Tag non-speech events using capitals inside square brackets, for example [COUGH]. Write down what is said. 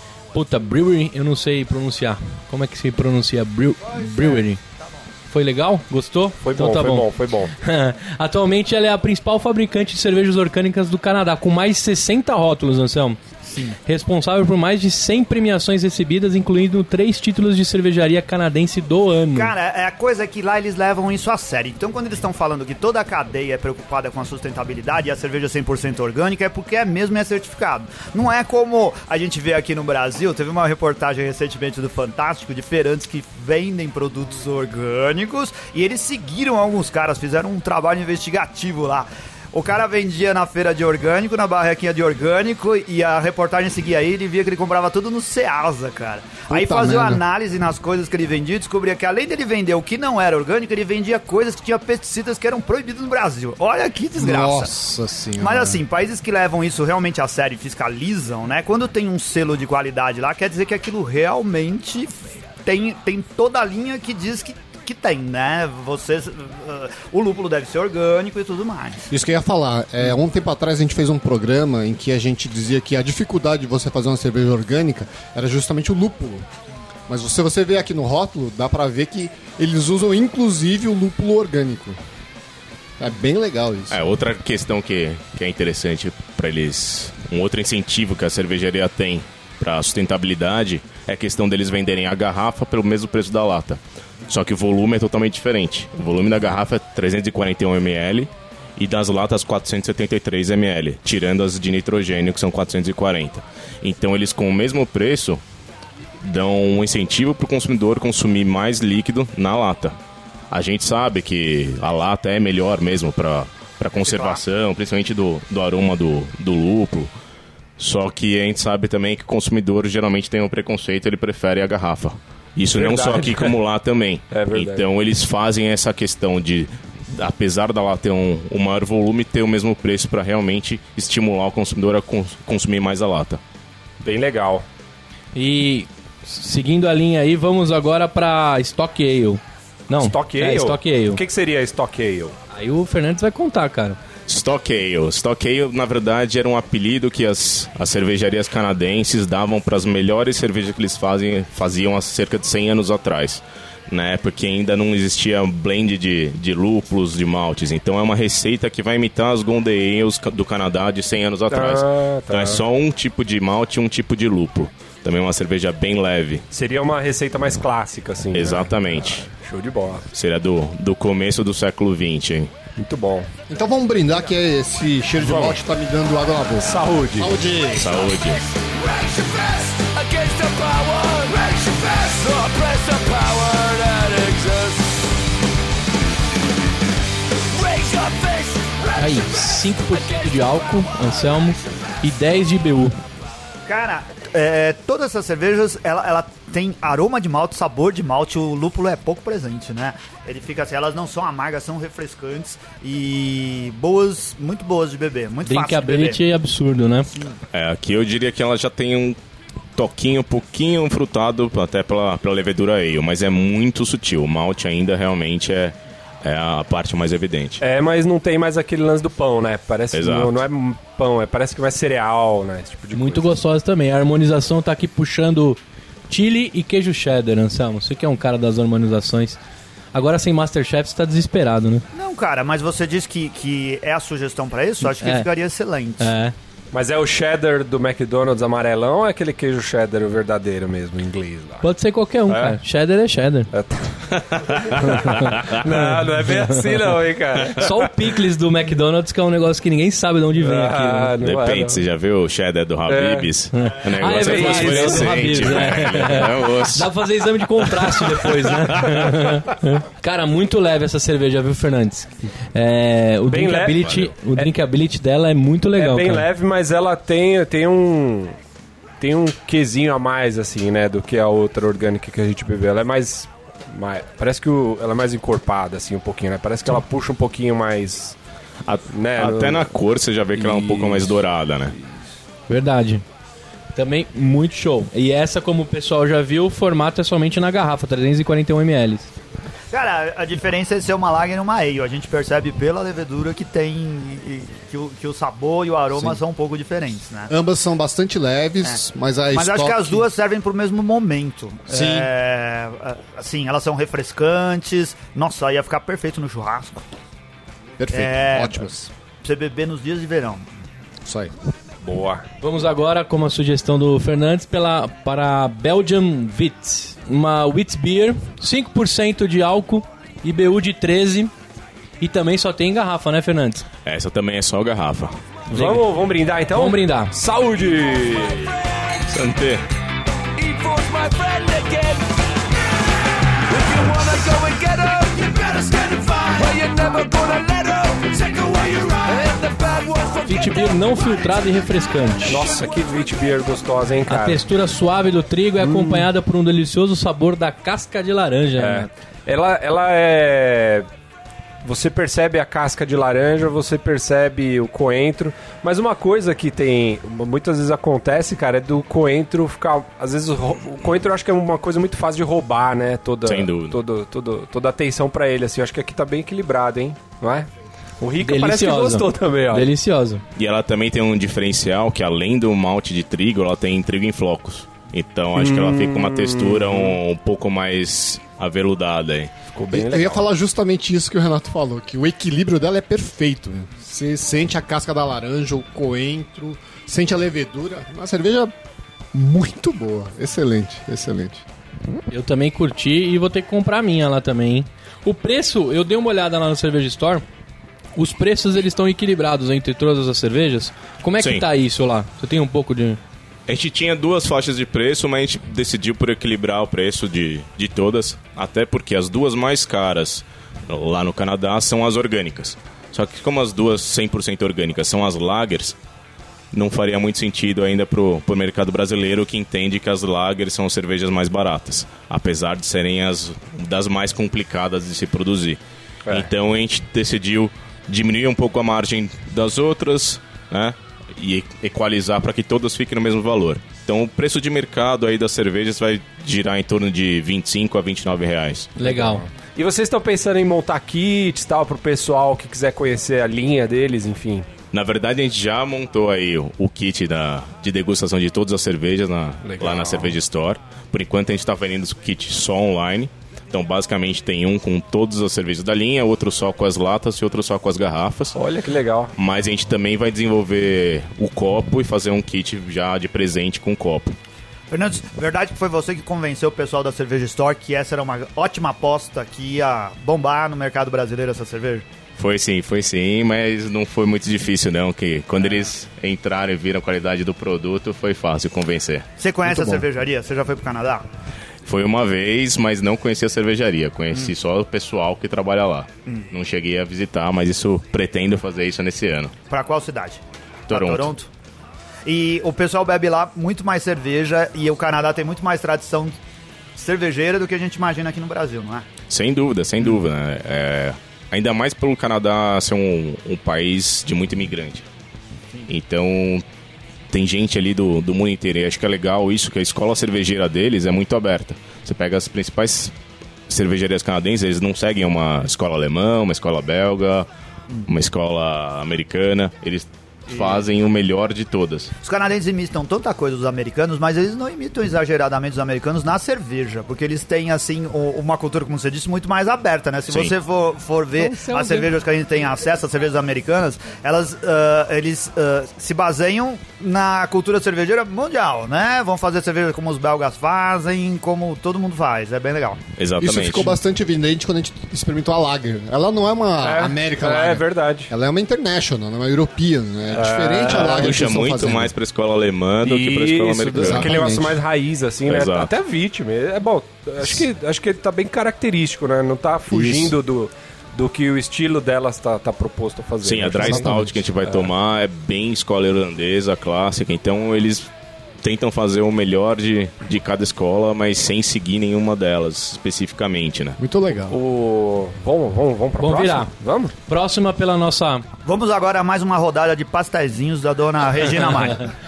Puta, Brewery, eu não sei pronunciar. Como é que se pronuncia? Brew, brewery. Foi legal? Gostou? Foi Então bom, tá foi bom, foi bom. [LAUGHS] Atualmente ela é a principal fabricante de cervejas orgânicas do Canadá, com mais de 60 rótulos, Anselmo. Sim. Responsável por mais de 100 premiações recebidas, incluindo três títulos de cervejaria canadense do ano. Cara, é a coisa que lá eles levam isso a sério. Então, quando eles estão falando que toda a cadeia é preocupada com a sustentabilidade e a cerveja 100% orgânica, é porque é mesmo é certificado. Não é como a gente vê aqui no Brasil. Teve uma reportagem recentemente do Fantástico de feirantes que vendem produtos orgânicos e eles seguiram alguns caras, fizeram um trabalho investigativo lá. O cara vendia na feira de orgânico, na barraquinha de orgânico, e a reportagem seguia ele e via que ele comprava tudo no Ceasa, cara. Aí Puta fazia uma análise nas coisas que ele vendia e descobria que além dele vender o que não era orgânico, ele vendia coisas que tinham pesticidas que eram proibidos no Brasil. Olha que desgraça. Nossa senhora. Mas assim, países que levam isso realmente a sério e fiscalizam, né? Quando tem um selo de qualidade lá, quer dizer que aquilo realmente tem, tem toda a linha que diz que, que tem, né? Você, uh, o lúpulo deve ser orgânico e tudo mais. Isso que eu ia falar. É, um tempo atrás a gente fez um programa em que a gente dizia que a dificuldade de você fazer uma cerveja orgânica era justamente o lúpulo. Mas se você vê aqui no rótulo, dá pra ver que eles usam inclusive o lúpulo orgânico. É bem legal isso. É, outra questão que, que é interessante para eles, um outro incentivo que a cervejaria tem para sustentabilidade é a questão deles venderem a garrafa pelo mesmo preço da lata. Só que o volume é totalmente diferente. O volume da garrafa é 341 ml e das latas 473 ml, tirando as de nitrogênio que são 440. Então eles com o mesmo preço dão um incentivo para o consumidor consumir mais líquido na lata. A gente sabe que a lata é melhor mesmo para conservação, principalmente do, do aroma do, do lúpulo. Só que a gente sabe também que o consumidor geralmente tem um preconceito, ele prefere a garrafa. Isso não só Verdade. aqui como lá também. [LAUGHS] É verdade. Então eles fazem essa questão de apesar da lá ter um, um maior volume, ter o mesmo preço para realmente estimular o consumidor a cons- consumir mais a lata. Bem legal. E seguindo a linha aí, vamos agora pra Stock Ale. Não, Stock Ale? É, Stock Ale. O que, que seria Stock Ale? Aí o Fernandes vai contar, cara. Stock Ale. Stock Ale, na verdade, era um apelido que as, as cervejarias canadenses davam para as melhores cervejas que eles fazem, faziam há cerca de 100 anos atrás. Né, porque ainda não existia blend de, de lúpulos, de maltes. Então é uma receita que vai imitar as Golden Ales do Canadá de 100 anos atrás. tá. Então é só um tipo de malte e um tipo de lúpulo. Também é uma cerveja bem leve. Seria uma receita mais clássica, assim. né? Exatamente. Show de bola. Seria do, do começo do século XX. hein? Muito bom. Então vamos brindar que esse cheiro de malte tá me dando água na boca. Saúde. Saúde! Saúde. Aí, 5% de álcool, Anselmo, e 10 de IBU. Cara, é, todas essas cervejas, ela, ela tem aroma de malte, sabor de malte, o lúpulo é pouco presente, né? Ele fica assim, elas não são amargas, são refrescantes e boas, muito boas de beber, muito fácil de Drinkability beber. é absurdo, né? É, aqui eu diria que ela já tem um toquinho um pouquinho frutado até pela, pela levedura ale, mas é muito sutil. O malte ainda realmente é, é a parte mais evidente. É, mas não tem mais aquele lance do pão, né? Parece não, não é pão, é, parece que vai cereal, né? Esse tipo de Muito coisa. gostosa também. A harmonização tá aqui puxando chili e queijo cheddar, Anselmo. Você que é um cara das harmonizações. Agora sem Masterchef você tá desesperado, né? Não, cara, mas você disse que, que é a sugestão pra isso? Acho que É. ficaria excelente. É. Mas é o cheddar do McDonald's amarelão ou é aquele queijo cheddar o verdadeiro mesmo, em inglês lá? Pode ser qualquer um, cara. Cheddar é cheddar. É, [LAUGHS] não, não é bem assim não, hein, cara. Só o picles do McDonald's que é um negócio que ninguém sabe de onde vem aqui. né? Ah, é, Depende, não. você já viu o cheddar do Habib's? O Ah, é negócio é, verdade, é do fosforescente, Habib's, né? velho. É osso. Dá pra fazer exame de contraste depois, né? [LAUGHS] Cara, muito leve essa cerveja, viu, Fernandes? É, o Bem drinkability, leve, o drinkability dela é muito legal, é bem cara. leve, mas ela tem, tem um tem um quesinho a mais assim, né, do que a outra orgânica que a gente bebeu. Ela é mais, mais parece que o- ela é mais encorpada assim um pouquinho, né? Parece que ela puxa um pouquinho mais A- né, Até no- na cor você já vê que ela é um pouco mais Isso. dourada, né? Verdade. Também muito show. E essa, como o pessoal já viu, o formato é somente na garrafa, 341 ml. Cara, a diferença é ser uma lager e uma ale. A gente percebe pela levedura que tem que o, que o sabor e o aroma são um pouco diferentes, né? Ambas são bastante leves, mas a Mas acho que as duas servem pro mesmo momento. Sim. É, assim, elas são refrescantes. Nossa, ia ficar perfeito no churrasco. Perfeito, É. ótimas. Pra você beber nos dias de verão. Isso aí. boa. Vamos agora, como a sugestão do Fernandes, pela, para Belgian Wit. Uma Wit Beer, 5% de álcool, IBU de 13 e também só tem em garrafa, né, Fernandes? Essa também é só garrafa. Vamos, vamos brindar então? Vamos brindar. Saúde! Santé. Take away your. Wit Beer não filtrada e refrescante. Nossa, que wheat beer gostosa, hein, A cara? textura suave do trigo é acompanhada por um delicioso sabor da casca de laranja. É. né? Ela, ela é. Você percebe a casca de laranja, você percebe o coentro, mas uma coisa que tem muitas vezes acontece, cara, é do coentro ficar, às vezes o ro- o coentro eu acho que é uma coisa muito fácil de roubar, né? Toda Sem dúvida. todo, todo, toda a atenção pra ele assim. Eu acho que aqui tá bem equilibrado, hein? Não é? O Rica parece que gostou também, ó. Deliciosa. E ela também tem um diferencial que além do malte de trigo, ela tem trigo em flocos. Então acho que ela fica com uma textura um, um pouco mais aveludada aí. Ficou bem Eu legal. ia falar justamente isso que o Renato falou, que o equilíbrio dela é perfeito. Você sente a casca da laranja, o coentro, sente a levedura. Uma cerveja muito boa. Excelente, excelente. Eu também curti e vou ter que comprar a minha lá também, hein? O preço, eu dei uma olhada lá no Cerveja Store. Os preços eles estão equilibrados entre todas as cervejas. Como é que Sim. tá isso lá? Você tem um pouco de. A gente tinha duas faixas de preço, mas a gente decidiu por equilibrar o preço de, de todas, até porque as duas mais caras lá no Canadá são as orgânicas. Só que como as duas 100% orgânicas são as lagers, não faria muito sentido ainda pro, pro mercado brasileiro que entende que as lagers são cervejas mais baratas, apesar de serem as das mais complicadas de se produzir. É. Então a gente decidiu diminuir um pouco a margem das outras, né? E equalizar para que todas fiquem no mesmo valor. Então o preço de mercado aí das cervejas vai girar em torno de 25 a 29 reais. Legal. E vocês estão pensando em montar kits tal pro pessoal que quiser conhecer a linha deles, enfim. Na verdade, a gente já montou aí o, o kit da, de degustação de todas as cervejas na- lá na Cerveja Store. Por enquanto, a gente está vendendo o kit só online. Então, basicamente, tem um com todas as cervejas da linha, outro só com as latas e outro só com as garrafas. Olha que legal. Mas a gente também vai desenvolver o copo e fazer um kit já de presente com copo. Fernandes, verdade que foi você que convenceu o pessoal da Cerveja Store que essa era uma ótima aposta que ia bombar no mercado brasileiro essa cerveja? Foi sim, foi sim, mas não foi muito difícil não, que quando eles entraram e viram a qualidade do produto, foi fácil convencer. Você conhece Muito a bom. cervejaria? Você já foi pro Canadá? Foi uma vez, mas não conheci a cervejaria. Conheci só o pessoal que trabalha lá. Não cheguei a visitar, mas isso pretendo fazer isso nesse ano. Pra qual cidade? Pra Toronto. Toronto. E o pessoal bebe lá muito mais cerveja e o Canadá tem muito mais tradição cervejeira do que a gente imagina aqui no Brasil, não é? Sem dúvida, sem dúvida. né? É, ainda mais pelo Canadá ser um, um país de muito imigrante. Então, tem gente ali do, do mundo inteiro. E acho que é legal isso, que a escola cervejeira deles é muito aberta. Você pega as principais cervejarias canadenses, eles não seguem uma escola alemã, uma escola belga, uma escola americana. Eles fazem o melhor de todas. Os canadenses imitam tanta coisa dos americanos, mas eles não imitam exageradamente os americanos na cerveja, porque eles têm, assim, o- uma cultura, como você disse, muito mais aberta, né? Se Sim. você for, for ver as cervejas que a gente tem acesso, as cervejas americanas, elas, ah, eles ah, se baseiam na cultura cervejeira mundial, né? Vão fazer cerveja como os belgas fazem, como todo mundo faz, é bem legal. Exatamente. Isso ficou bastante evidente quando a gente experimentou a Lager. Ela não é uma América é, Lager. É verdade. Ela é uma international, uma European. É diferente a Lager que Puxa muito fazendo. mais pra escola alemã do que pra escola Isso, americana. aquele negócio mais raiz, assim, né? Exato. Até vítima. É bom, acho que, acho que ele tá bem característico, né? Não tá fugindo do, do que o estilo delas tá, tá proposto a fazer. Sim, a Dry Exatamente. Stout que a gente vai tomar é bem escola irlandesa, clássica, então eles tentam fazer o melhor de, de cada escola, mas sem seguir nenhuma delas especificamente, né? Muito legal. O... Vamos, vamos, vamos pra Vamos próxima? virar. Vamos? Próxima pela nossa. Vamos agora a mais uma rodada de pastéisinhos da dona Regina Maia.